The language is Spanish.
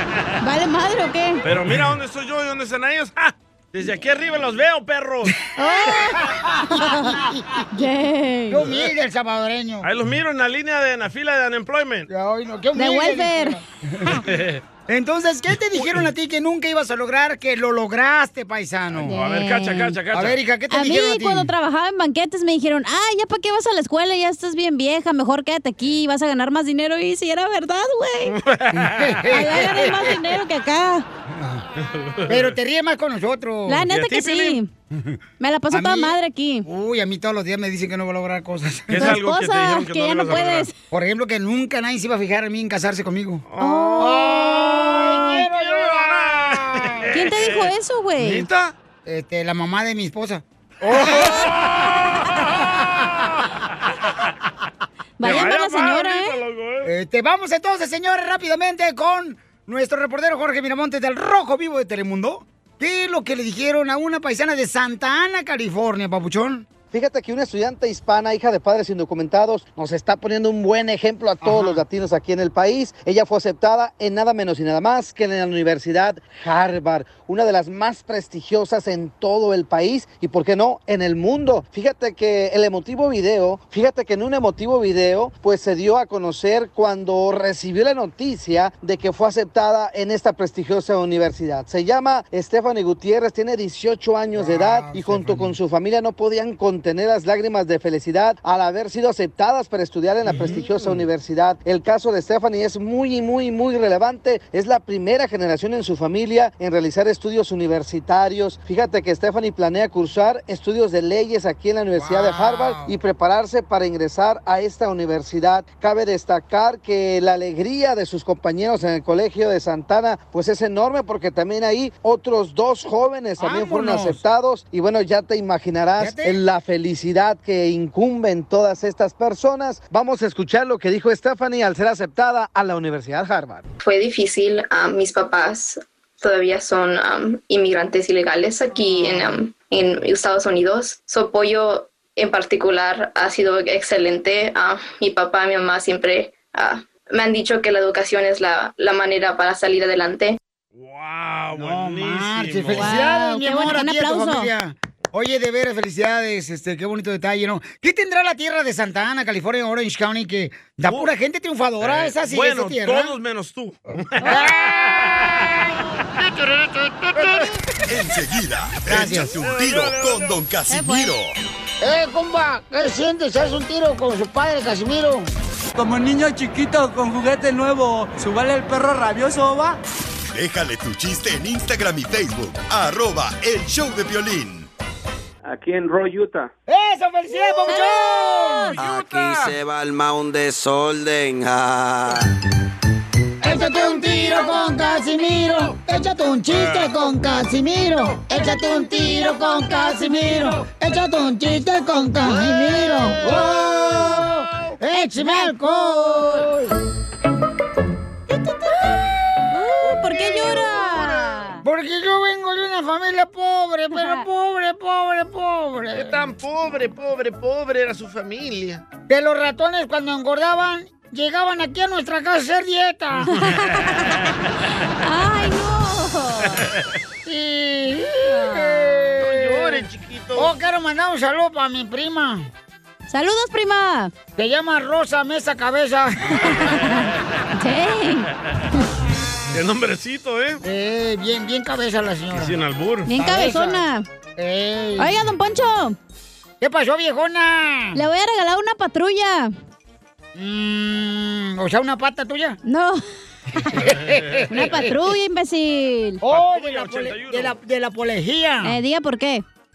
¿Vale madre o qué? Pero mira dónde estoy yo y dónde están ellos. ¡Ah! Desde aquí arriba los veo, perros. Yay. Qué humilde el salvadoreño. Ahí los miro en la línea de en la fila de unemployment. Ay, no, qué humilde. Entonces, ¿qué te dijeron a ti que nunca ibas a lograr, que lo lograste, paisano? A ver, cacha, cacha, cacha. A ver, hija, ¿qué te a mí dijeron a ti? cuando trabajaba en banquetes me dijeron, ah, ya para qué vas a la escuela, ya estás bien vieja, mejor quédate aquí, vas a ganar más dinero. Y si era verdad, güey. Allá ganas más dinero que acá. Pero te ríes más con nosotros. La neta que sí. Me la paso A toda mí- madre aquí. Uy, a mí todos los días me dicen que no voy a lograr cosas. ¿Qué es Tu algo que te esposa, dijeron que que no ya no ibas a lograr? puedes. Por ejemplo, que nunca nadie se iba a fijar en mí en casarse conmigo. ¡Ay, quiero llorar! ¿Quién te dijo eso, güey? Eh, ¿Nita? Este, la mamá de mi esposa. Oh. Vaya Te mala señora, ahorita, loco, ¿eh? Este, vamos entonces, señores, rápidamente con nuestro reportero Jorge Miramontes del Rojo Vivo de Telemundo. ¿Qué es lo que le dijeron a una paisana de Santa Ana, California, papuchón? Fíjate que una estudiante hispana, hija de padres indocumentados, nos está poniendo un buen ejemplo a todos los latinos aquí en el país. Ella fue aceptada en nada menos y nada más que en la Universidad Harvard, una de las más prestigiosas en todo el país y, ¿por qué no?, en el mundo. Fíjate que el emotivo video, fíjate que en un emotivo video, pues se dio a conocer cuando recibió la noticia de que fue aceptada en esta prestigiosa universidad. Se llama Stephanie Gutiérrez, tiene 18 años de edad y junto con su familia no podían contener las lágrimas de felicidad al haber sido aceptadas para estudiar en la prestigiosa universidad. El caso de Stephanie es muy, muy, muy relevante. Es la primera generación en su familia en realizar estudios universitarios. Fíjate que Stephanie planea cursar estudios de leyes aquí en la Universidad de Harvard y prepararse para ingresar a esta universidad. Cabe destacar que la alegría de sus compañeros en el colegio de Santana pues es enorme porque también ahí otros dos jóvenes también fueron ¡Vámonos! aceptados y bueno, ya te imaginarás Fíjate. el la felicidad que incumbe en todas estas personas. Vamos a escuchar lo que dijo Stephanie al ser aceptada a la Universidad Harvard. Fue difícil. ah, mis papás todavía son am, inmigrantes ilegales aquí en, am, en Estados Unidos. Su apoyo en particular ha sido excelente. Ah, mi papá y mi mamá siempre ah, me han dicho que la educación es la, la manera para salir adelante. ¡Wow! Ah, ¡Buenísimo! ¡Felicidades, Wow, mi qué amor! bueno, a un ti y a tu aplauso. familia. Oye, de veras, felicidades. Este, qué bonito detalle, ¿no? ¿Qué tendrá la tierra de Santa Ana, California, Orange County, que da pura gente triunfadora? Eh, es así, bueno, esa tierra. todos menos tú. Enseguida, Gracias. échate un tiro con Don Casimiro. ¡Eh, compa! ¿Qué sientes? ¿Haz un tiro con su padre, Casimiro? Como niño chiquito con juguete nuevo, subale el perro rabioso, va. Déjale tu chiste en Instagram y Facebook, arroba el show de violín. Aquí en Roy, Utah. ¡Eso, felicidades, papuchón! Aquí se va a armar un desorden. ah. Échate un tiro con Casimiro. Échate un chiste con Casimiro. Échate un tiro con Casimiro. Échate un chiste con Casimiro. ¡Oh! ¡Échame alcohol! ¡Uh! ¿Por qué llora? Porque yo vengo de una familia pobre, pero pobre, pobre, pobre. Qué tan pobre, pobre, pobre era su familia. Que los ratones cuando engordaban llegaban aquí a nuestra casa a hacer dieta. ¡Ay, no! Y... No Ah, llores, chiquito. Oh, quiero mandar un saludo para mi prima. ¡Saludos, prima! Se llama Rosa Mesa Cabeza. Qué nombrecito, ¿eh? Eh, bien, bien cabeza la señora. Y sin albur. Bien cabezona. Ey. Oiga, don Poncho. ¿Qué pasó, viejona? Le voy a regalar una patrulla. Mm, o sea, una pata tuya. No. una patrulla, imbécil. ¡Oh, de la, pole- de la- de la policía! Eh, diga por qué.